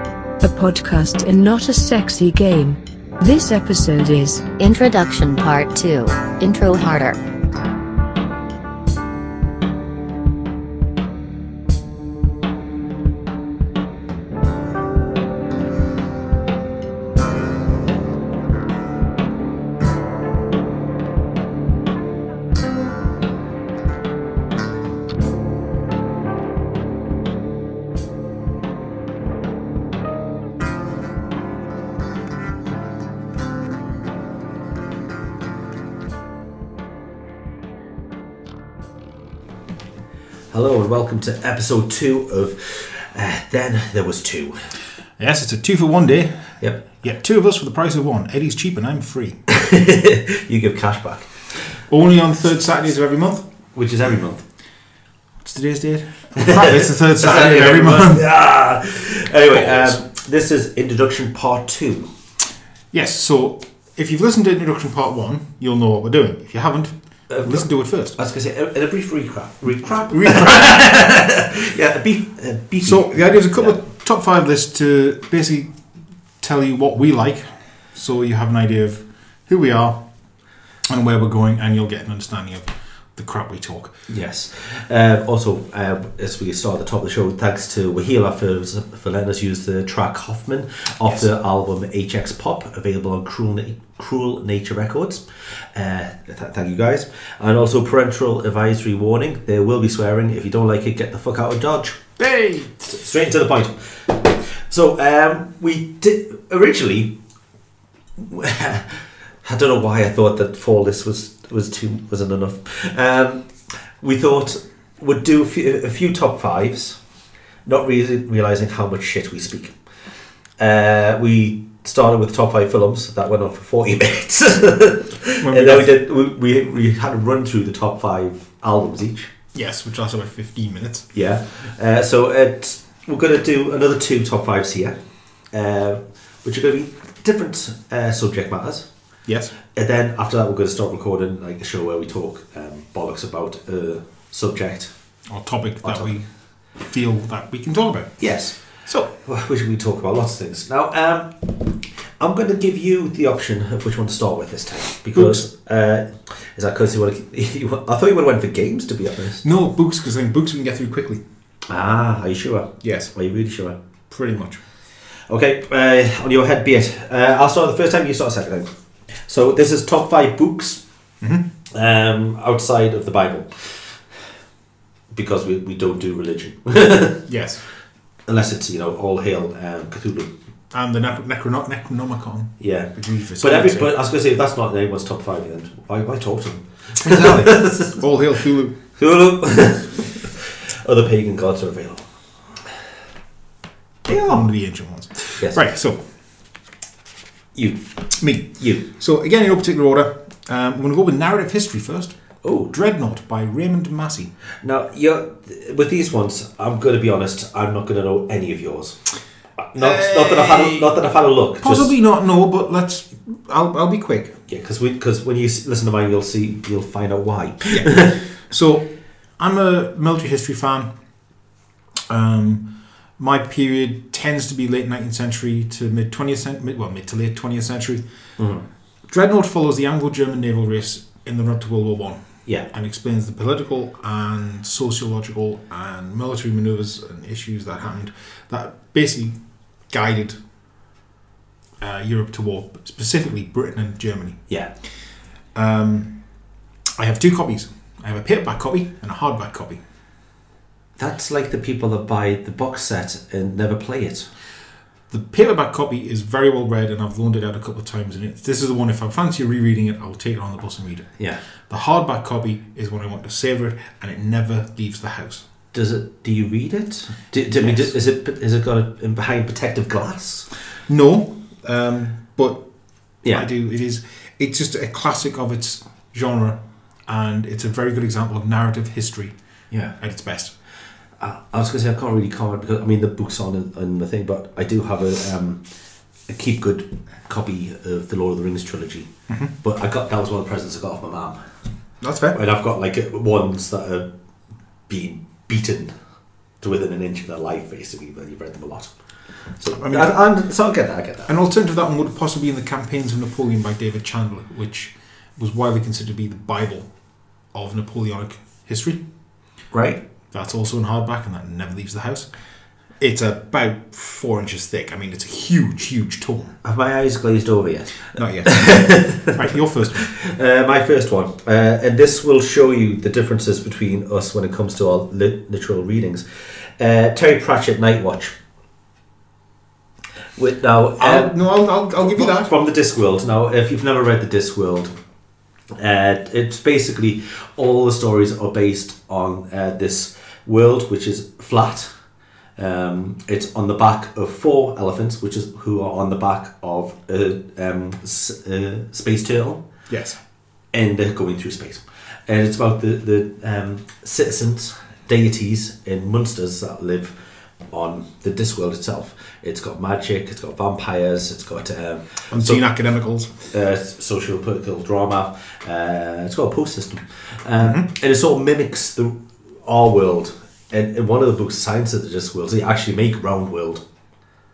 a podcast and not a sexy game. This episode is Introduction Part 2 Intro Harder. Hello and welcome to episode two of uh, Then There Was Two. Yes, it's a two for one day. Yep, Yeah, two of us for the price of one. Eddie's cheap and I'm free. you give cash back, Only on third Saturdays of every month. which is every month. What's today's date? Friday, it's the third Saturday of every month. Ah. Anyway, um, this is introduction part two. Yes, so if you've listened to introduction part one, you'll know what we're doing. If you haven't, listen to it first. I was going to say, in a brief recap. Recap? Re- Yeah, a beef. A beef. so the idea is a couple of top five lists to basically tell you what we like, so you have an idea of who we are and where we're going, and you'll get an understanding of the crap we talk. Yes. Um, also, um, as we start at the top of the show, thanks to Wahila for, for letting us use the track Hoffman off the album HX Pop, available on Cruel, Na- Cruel Nature Records. Uh, th- thank you guys. And also, parental advisory warning there will be swearing. If you don't like it, get the fuck out of Dodge. Hey! Straight to the point. So, um, we did originally. I don't know why I thought that four list was was too wasn't enough. Um, we thought we'd do a few, a few top fives, not really realizing how much shit we speak. Uh, we started with top five films that went on for forty minutes, and we then we got- did we, we, we had to run through the top five albums each. Yes, which lasts about 15 minutes. Yeah. Uh, so it, we're going to do another two top fives here, uh, which are going to be different uh, subject matters. Yes. And then after that, we're going to start recording like a show where we talk um, bollocks about a subject. or topic Or that topic. we feel that we can talk about. Yes. So, Well, we should- we talk about lots of things. Now, um, I'm going to give you the option of which one to start with this time because uh, is that because you want to? You, wa- I thought you would have went for games to be honest. no books because then books we can get through quickly. Ah, are you sure? Yes, Are you really sure? pretty much. Okay, uh, on your head be it. Uh, I'll start the first time, you start second time. So this is top five books um, outside of the Bible. Because we, we don't do religion. Yes, Unless it's, you know, all hail um, Cthulhu. and the Nep- Necrono- Necronomicon. Yeah. which we've just But, every, gone but I was going to say, if that's not anyone's top five, then why, why talk to them? to. Exactly. all hail Hulu. Cthulhu! Other pagan gods are available. They are one of the ancient ones. Yes. Right. So You. me. You. So again, in no particular order, um, I'm going to go with narrative history first. Oh, Dreadnought by Raymond Massey. Now, you're, with these ones, I'm going to be honest. I'm not going to know any of yours. Not, not that I've had, a, not that I've had a look. Possibly not. No, but let's. I'll, I'll be quick. because because when you s- listen to mine, you'll see, you'll find out why. So, I'm a military history fan. Um, my period tends to be late 19th century to mid 20th century, mid, well, mid to late 20th century. Dreadnought follows the Anglo-German naval race in the run up to World War One Yeah, and explains the political and sociological and military maneuvers and issues that happened that basically guided uh, Europe to war, specifically Britain and Germany. yeah. Um, I have two copies. I have a paperback copy and a hardback copy. That's like the people that buy the box set and never play it. The paperback copy is very well read, and I've loaned it out a couple of times. And it's, this is the one. If I fancy rereading it, I'll take it on the bus and read it. Yeah. The hardback copy is when I want to savor it, and it never leaves the house. Does it? Do you read it? Do, do, I mean, Yes. is it? Is it got a, in behind protective glass? No, um, but Yeah. I do. It is. It's just a classic of its genre, and it's a very good example of narrative history Yeah. at its best. I, I was going to say I can't really comment because I mean the book's on and, and the thing, but I do have a, um, a keep good copy of the Lord of the Rings trilogy. Mm-hmm. But I got that was one of the presents I got off my mum, That's fair. and I've got like ones that are being beaten to within an inch of their life, basically. But you've read them a lot. So, I mean- and, and so I get that. I get that. An alternative to that one would possibly be in the Campaigns of Napoleon by David Chandler, which was widely considered to be the Bible of Napoleonic history. Right. That's also in hardback, and that never leaves the house. It's about four inches thick. I mean, it's a huge, huge tome. Have my eyes glazed over yet? Not yet. right, your first one. Uh, my first one, uh, and this will show you the differences between us when it comes to our lit- literal readings. Uh, Terry Pratchett, Night Watch. With now, I'll, um, no, I'll, I'll, I'll give you that. from the Discworld. Now, if you've never read the Discworld, uh, it's basically all the stories are based on uh, this world which is flat. Um, it's on the back of four elephants, which is who are on the back of a um, s- uh, space turtle Yes. and they're going through space. And it's about the, the um, citizens, deities, and monsters that live on the Discworld itself. It's got magic, it's got vampires, it's got um, Unseen academicals. uh, social political drama. Uh, it's got a post system, um, and it sort of mimics the our world. And in one of the books, Science of the Discworld, they actually make Round World.